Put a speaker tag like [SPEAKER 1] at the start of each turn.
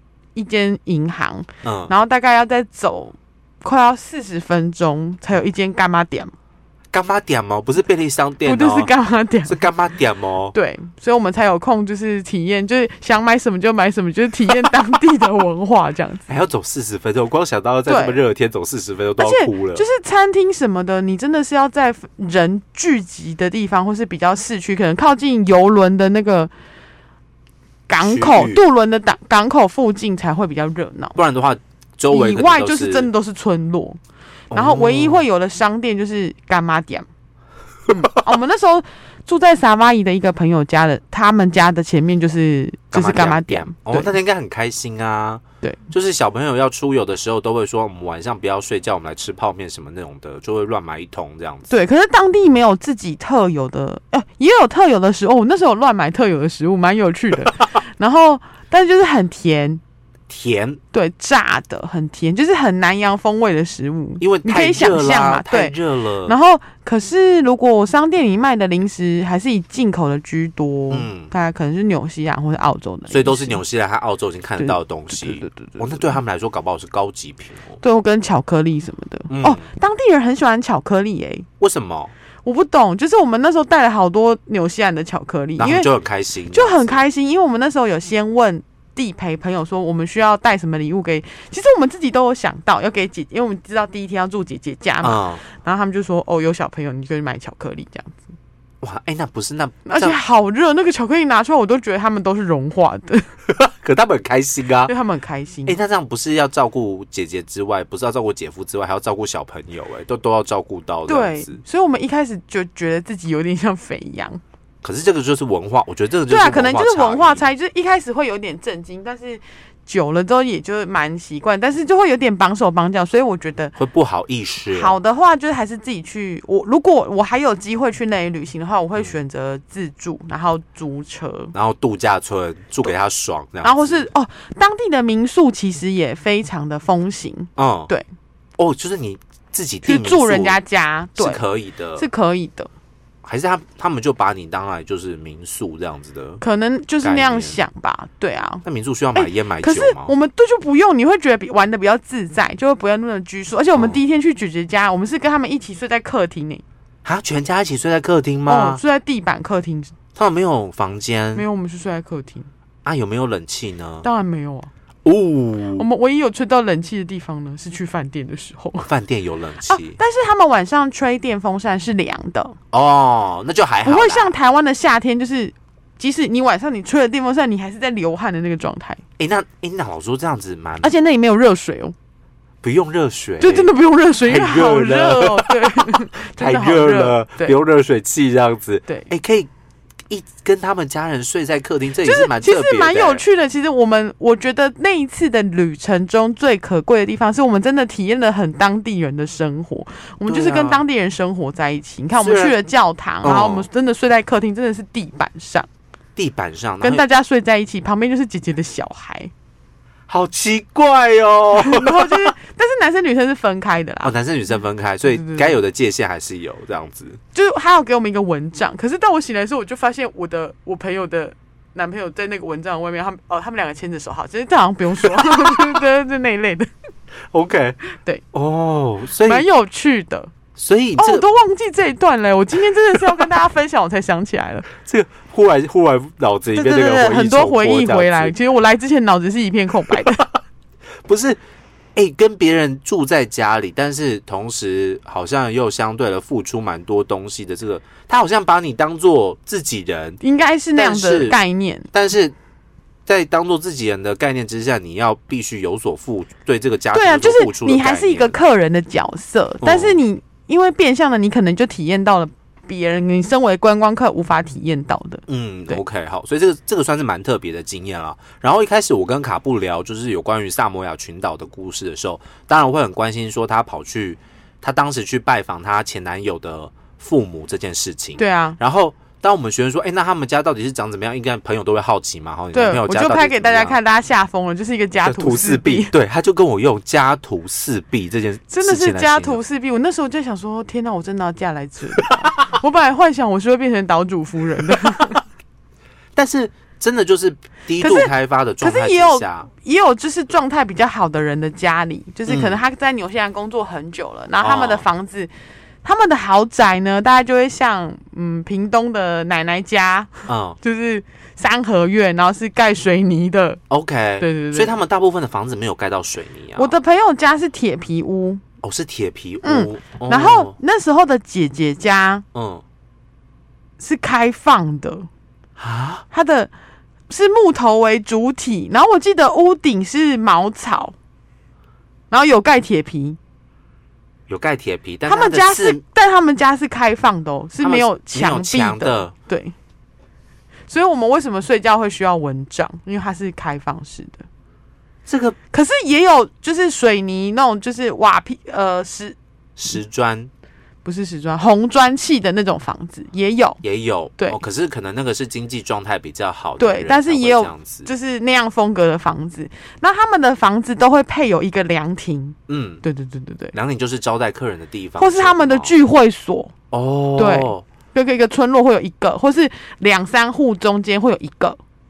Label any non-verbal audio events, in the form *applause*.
[SPEAKER 1] 一间银行，
[SPEAKER 2] 嗯，
[SPEAKER 1] 然后大概要再走快要四十分钟才有一间干妈店，
[SPEAKER 2] 干妈点哦，不是便利商店、哦，
[SPEAKER 1] 不就是干妈
[SPEAKER 2] *laughs*
[SPEAKER 1] 店？
[SPEAKER 2] 是干妈点哦。。
[SPEAKER 1] 对，所以我们才有空就是体验，就是想买什么就买什么，就是体验当地的文化这样子
[SPEAKER 2] 还要走四十分钟，光想到在这么
[SPEAKER 1] 对
[SPEAKER 2] 热的天走四十分钟都
[SPEAKER 1] 而且
[SPEAKER 2] 要哭了
[SPEAKER 1] 就。是餐厅什么的，你真的是要在人聚集的地方，或是比较市区，可能靠近游轮的那个港口
[SPEAKER 2] 区、域
[SPEAKER 1] 渡轮的港港口附近才会比较热闹。
[SPEAKER 2] 不然的话，周围
[SPEAKER 1] 以
[SPEAKER 2] 可能
[SPEAKER 1] 外
[SPEAKER 2] 都
[SPEAKER 1] 就是真的，都是村落，
[SPEAKER 2] 哦
[SPEAKER 1] 然后唯一会有的商店就是干妈店。嗯啊我们那时候住在沙巴姨的一个朋友家的，他们家的前面就是就是干妈店。
[SPEAKER 2] 哦，
[SPEAKER 1] 对
[SPEAKER 2] 那天应该很开心啊。
[SPEAKER 1] 对，
[SPEAKER 2] 就是小朋友要出游的时候，都会说我们晚上不要睡觉，我们来吃泡面什么那种的，就会乱买一通这样子。
[SPEAKER 1] 对，可是当地没有自己特有的，呃，也有特有的食物。我那时候有乱买特有的食物，蛮有趣的。
[SPEAKER 2] *laughs*
[SPEAKER 1] 然后，但是就是很甜，
[SPEAKER 2] 甜，
[SPEAKER 1] 对，炸的很甜，就是很南洋风味的食物。
[SPEAKER 2] 因为
[SPEAKER 1] 你可
[SPEAKER 2] 太
[SPEAKER 1] 以想
[SPEAKER 2] 热
[SPEAKER 1] 象
[SPEAKER 2] 啦，
[SPEAKER 1] 嘛
[SPEAKER 2] 太
[SPEAKER 1] 对
[SPEAKER 2] 热了。
[SPEAKER 1] 然后，可是如果商店里卖的零食还是以进口的居多，
[SPEAKER 2] 嗯
[SPEAKER 1] 大概可能是纽西兰或者澳洲的，
[SPEAKER 2] 所以都是纽西兰和澳洲已经看得
[SPEAKER 1] 对
[SPEAKER 2] 到的东
[SPEAKER 1] 对对
[SPEAKER 2] 西
[SPEAKER 1] 对。对对
[SPEAKER 2] 哦，那对他们来说，搞不好是高级品哦。
[SPEAKER 1] 对，跟巧克力什么的。
[SPEAKER 2] 嗯
[SPEAKER 1] 哦，当地人很喜欢巧克力诶、
[SPEAKER 2] 为什么？
[SPEAKER 1] 我不懂，就是我们那时候带了好多纽西兰的巧克力，
[SPEAKER 2] 然
[SPEAKER 1] 因
[SPEAKER 2] 后
[SPEAKER 1] 为
[SPEAKER 2] 就很开心，
[SPEAKER 1] 就很开心，因为我们那时候有先问。地陪朋友说，我们需要带什么礼物给？其实我们自己都有想到要给姐，因为我们知道第一天要住姐姐家嘛。
[SPEAKER 2] 啊。
[SPEAKER 1] 然后他们就说，哦，有小朋友，你就去买巧克力这样。
[SPEAKER 2] 哇，哎，那不是那，
[SPEAKER 1] 而且
[SPEAKER 2] 这样
[SPEAKER 1] 好热，那个巧克力拿出来，我都觉得他们都是融化的。
[SPEAKER 2] 可他们很开心啊
[SPEAKER 1] *laughs* 因为。他们很开心。
[SPEAKER 2] 哎、那这样不是要照顾姐姐之外，不是要照顾姐夫之外，还要照顾小朋友、哎，都都要照顾到这样
[SPEAKER 1] 对
[SPEAKER 2] 子。，
[SPEAKER 1] 所以我们一开始就觉得自己有点像肥羊。
[SPEAKER 2] 可是这个就是文化，我觉得这个 *laughs* 就是
[SPEAKER 1] 对啊，可能就是文化
[SPEAKER 2] 异
[SPEAKER 1] 差异，就是一开始会有点震惊，但是久了之后也就蛮习惯，但是就会有点绑手绑脚，所以我觉得。
[SPEAKER 2] 会不好意思。
[SPEAKER 1] 好的话，就是还是自己去。我如果我还有机会去那里旅行的话，
[SPEAKER 2] 嗯
[SPEAKER 1] 我会选择自助，然后租车，
[SPEAKER 2] 然后度假村住给他爽，这样子
[SPEAKER 1] 然后或是哦，当地的民宿其实也非常的风行，
[SPEAKER 2] 嗯，
[SPEAKER 1] 对，
[SPEAKER 2] 哦，就是你自己
[SPEAKER 1] 去
[SPEAKER 2] 订
[SPEAKER 1] 住
[SPEAKER 2] 民宿
[SPEAKER 1] 人家家，对
[SPEAKER 2] 是，可以的，
[SPEAKER 1] 是可以的。
[SPEAKER 2] 还是他他们就把你当来就是民宿这样子的？
[SPEAKER 1] 可能就是那
[SPEAKER 2] 概
[SPEAKER 1] 样
[SPEAKER 2] 念
[SPEAKER 1] 想吧，对啊。
[SPEAKER 2] 那民宿需要买烟买酒
[SPEAKER 1] 可是
[SPEAKER 2] 吗
[SPEAKER 1] 我？们这就不用，你会觉得比玩的比较自在，就会不要那么拘束。而且我们
[SPEAKER 2] 嗯
[SPEAKER 1] 第一天去姐姐家，我们是跟他们一起睡在客厅里，
[SPEAKER 2] 啊，全家一起睡在客厅
[SPEAKER 1] 哦
[SPEAKER 2] 吗，？
[SPEAKER 1] 睡在地板客厅，
[SPEAKER 2] 他们没有房间，
[SPEAKER 1] 没有，我们是睡在客厅，
[SPEAKER 2] 啊？有没有冷气呢？
[SPEAKER 1] 当然没有啊。我
[SPEAKER 2] 哦，
[SPEAKER 1] 们唯一有吹到冷气的地方呢，是去饭店的时候。
[SPEAKER 2] 饭店有冷
[SPEAKER 1] 啊
[SPEAKER 2] 气、
[SPEAKER 1] 但是他们晚上吹电风扇是凉的，
[SPEAKER 2] 哦，那就还好
[SPEAKER 1] 不
[SPEAKER 2] 啦，
[SPEAKER 1] 会像台湾的夏天，就是即使你晚上你吹了电风扇，你还是在流汗的那个状态，
[SPEAKER 2] 哎、那哎、那老叔这样子蛮
[SPEAKER 1] 而且那里没有热水哦，
[SPEAKER 2] 不用热水、
[SPEAKER 1] 就真的不用热水，因为
[SPEAKER 2] 太热
[SPEAKER 1] 好热
[SPEAKER 2] *laughs*
[SPEAKER 1] 哦，对，
[SPEAKER 2] 太
[SPEAKER 1] 真的好
[SPEAKER 2] 热了，
[SPEAKER 1] 对
[SPEAKER 2] 不用热水器这样子。
[SPEAKER 1] 对
[SPEAKER 2] 哎、。可以一跟他们家人睡在客厅，这也
[SPEAKER 1] 就是
[SPEAKER 2] 蛮
[SPEAKER 1] 其
[SPEAKER 2] 特
[SPEAKER 1] 实
[SPEAKER 2] 别的、欸
[SPEAKER 1] 蛮有。趣的。其实我们我觉得那一次的旅程中最可贵的地方，是我们真的体验了很当地人的生活。我们就是
[SPEAKER 2] 对
[SPEAKER 1] 跟
[SPEAKER 2] 啊
[SPEAKER 1] 当地人生活在一起。你看，我
[SPEAKER 2] 虽
[SPEAKER 1] 们
[SPEAKER 2] 然
[SPEAKER 1] 去了教堂，
[SPEAKER 2] 嗯
[SPEAKER 1] 然后我们真的睡在客厅，真的是地板上，
[SPEAKER 2] 地板上，
[SPEAKER 1] 跟
[SPEAKER 2] 然后
[SPEAKER 1] 大家睡在一起，旁边就是姐姐的小孩。
[SPEAKER 2] 好奇怪
[SPEAKER 1] *laughs*
[SPEAKER 2] 哦。
[SPEAKER 1] 然后就是，但是男生女生是分开的
[SPEAKER 2] 哦，
[SPEAKER 1] 啦，
[SPEAKER 2] 男生女生分开，所以
[SPEAKER 1] 对对对
[SPEAKER 2] 该有的界限还是有这样子。
[SPEAKER 1] 就是他有给我们一个蚊帐。可是当我醒来的时候，我就发现我的我朋友的。男朋友在那个蚊帐外面，他们哦，他们两个牵着手，好，其实这好像不用说， *laughs* 对，就那一类的，
[SPEAKER 2] OK，
[SPEAKER 1] 对，
[SPEAKER 2] 哦，所以
[SPEAKER 1] 蛮有趣的。
[SPEAKER 2] 所以
[SPEAKER 1] 哦，
[SPEAKER 2] 这
[SPEAKER 1] 我
[SPEAKER 2] 个、
[SPEAKER 1] 都忘记这一段嘞，我今天真的是要跟大家分享，我才想起来
[SPEAKER 2] *laughs*
[SPEAKER 1] 了。
[SPEAKER 2] 这个忽然忽然脑子里
[SPEAKER 1] 对
[SPEAKER 2] 面
[SPEAKER 1] 对
[SPEAKER 2] 那个
[SPEAKER 1] 对对，
[SPEAKER 2] 回忆
[SPEAKER 1] 很多
[SPEAKER 2] 重播
[SPEAKER 1] 回忆
[SPEAKER 2] 这样
[SPEAKER 1] 回
[SPEAKER 2] 子
[SPEAKER 1] 来，其实我来之前脑子是一片空白
[SPEAKER 2] *laughs*
[SPEAKER 1] 的。
[SPEAKER 2] 不是，哎、跟别人住在家里，但是同时好像又相对的付出蛮多东西的。这个他好像把你当做自己人，
[SPEAKER 1] 应该是那样
[SPEAKER 2] 但是
[SPEAKER 1] 的概念。
[SPEAKER 2] 但是在当做自己人的概念之下，你要必须有所付对这个家庭
[SPEAKER 1] 对啊，
[SPEAKER 2] 有所
[SPEAKER 1] 就
[SPEAKER 2] 付
[SPEAKER 1] 是
[SPEAKER 2] 出的
[SPEAKER 1] 你还
[SPEAKER 2] 概
[SPEAKER 1] 是一个
[SPEAKER 2] 念嗯
[SPEAKER 1] 客人的角色，但是你因为变相的，你可能就体验到了别人你身为观光客无法体验到的。
[SPEAKER 2] 嗯
[SPEAKER 1] 对
[SPEAKER 2] ，OK，好，所以这个这个算是蛮特别的经验了。然后一开始我跟卡布聊就是有关于萨摩亚群岛的故事的时候，当然我会很关心说她跑去，她当时去拜访她前男友的父母这件事情。
[SPEAKER 1] 对啊，
[SPEAKER 2] 然后当我们学生说，哎、那他们家到底是长怎么样？应该朋友都会好奇嘛，哈，你男
[SPEAKER 1] 对
[SPEAKER 2] 朋，友
[SPEAKER 1] 我
[SPEAKER 2] 家
[SPEAKER 1] 就
[SPEAKER 2] 到底
[SPEAKER 1] 拍
[SPEAKER 2] 是
[SPEAKER 1] 给
[SPEAKER 2] 怎
[SPEAKER 1] 大
[SPEAKER 2] 么
[SPEAKER 1] 家
[SPEAKER 2] 样。
[SPEAKER 1] 看，大家吓疯了，就是一个家
[SPEAKER 2] 家
[SPEAKER 1] 徒
[SPEAKER 2] 徒
[SPEAKER 1] 四
[SPEAKER 2] 四
[SPEAKER 1] 壁
[SPEAKER 2] 壁，，对，他就跟我用家徒四壁这件事
[SPEAKER 1] 真的
[SPEAKER 2] 情
[SPEAKER 1] 是
[SPEAKER 2] 来
[SPEAKER 1] 家
[SPEAKER 2] 形容
[SPEAKER 1] 徒四壁。我那时候就想说，天哪，我真的要嫁来这里吗。 *laughs* 我本来幻想我是会变成岛主夫人的，
[SPEAKER 2] 但是真的就是低
[SPEAKER 1] 可
[SPEAKER 2] 度
[SPEAKER 1] 是
[SPEAKER 2] 开发的状
[SPEAKER 1] 可是
[SPEAKER 2] 态
[SPEAKER 1] 也
[SPEAKER 2] 之
[SPEAKER 1] 有
[SPEAKER 2] 下，
[SPEAKER 1] 也有就是状态比较好的人的家里，就是可
[SPEAKER 2] 嗯
[SPEAKER 1] 能他在纽西兰工作很久了，然后他们的
[SPEAKER 2] 哦
[SPEAKER 1] 房子。他们的豪宅呢，大概就会像嗯屏东的奶奶家，
[SPEAKER 2] 嗯
[SPEAKER 1] 就是三合院，然后是盖水泥的。
[SPEAKER 2] ，OK，
[SPEAKER 1] 对对对
[SPEAKER 2] 所以他们大部分的房子没有盖到水泥啊，
[SPEAKER 1] 我的朋友家是铁皮屋，
[SPEAKER 2] 哦是铁皮屋，
[SPEAKER 1] 嗯
[SPEAKER 2] 哦
[SPEAKER 1] 然后那时候的姐姐家
[SPEAKER 2] 嗯
[SPEAKER 1] 是开放的，
[SPEAKER 2] 啊，
[SPEAKER 1] 它的是木头为主体，然后我记得屋顶是茅草，然后有盖铁皮。
[SPEAKER 2] 有盖铁皮，但
[SPEAKER 1] 他们
[SPEAKER 2] 的
[SPEAKER 1] 家
[SPEAKER 2] 四
[SPEAKER 1] 是，但他们家是开放的哦，是
[SPEAKER 2] 他们
[SPEAKER 1] 没有
[SPEAKER 2] 是没有
[SPEAKER 1] 墙壁
[SPEAKER 2] 墙的
[SPEAKER 1] 对，所以我们为什么睡觉会需要蚊帐？因为它是开放式的。
[SPEAKER 2] 这个
[SPEAKER 1] 可是也有就是水泥那种，就是瓦皮呃石
[SPEAKER 2] 石砖
[SPEAKER 1] 不是石砖红砖砌的那种房子也有，
[SPEAKER 2] 也有，
[SPEAKER 1] 对
[SPEAKER 2] 哦可是可能那个是经济状态比较好的
[SPEAKER 1] 对
[SPEAKER 2] 人才会这样子，
[SPEAKER 1] 但是也有就是那样风格的房子。那他们的房子都会配有一个凉亭，
[SPEAKER 2] 嗯，
[SPEAKER 1] 对对对对对，
[SPEAKER 2] 凉亭就是招待客人的地方，
[SPEAKER 1] 或是他们的聚会所，
[SPEAKER 2] 哦，
[SPEAKER 1] 对各个一个村落会有一个，或是两三户中间会有一个。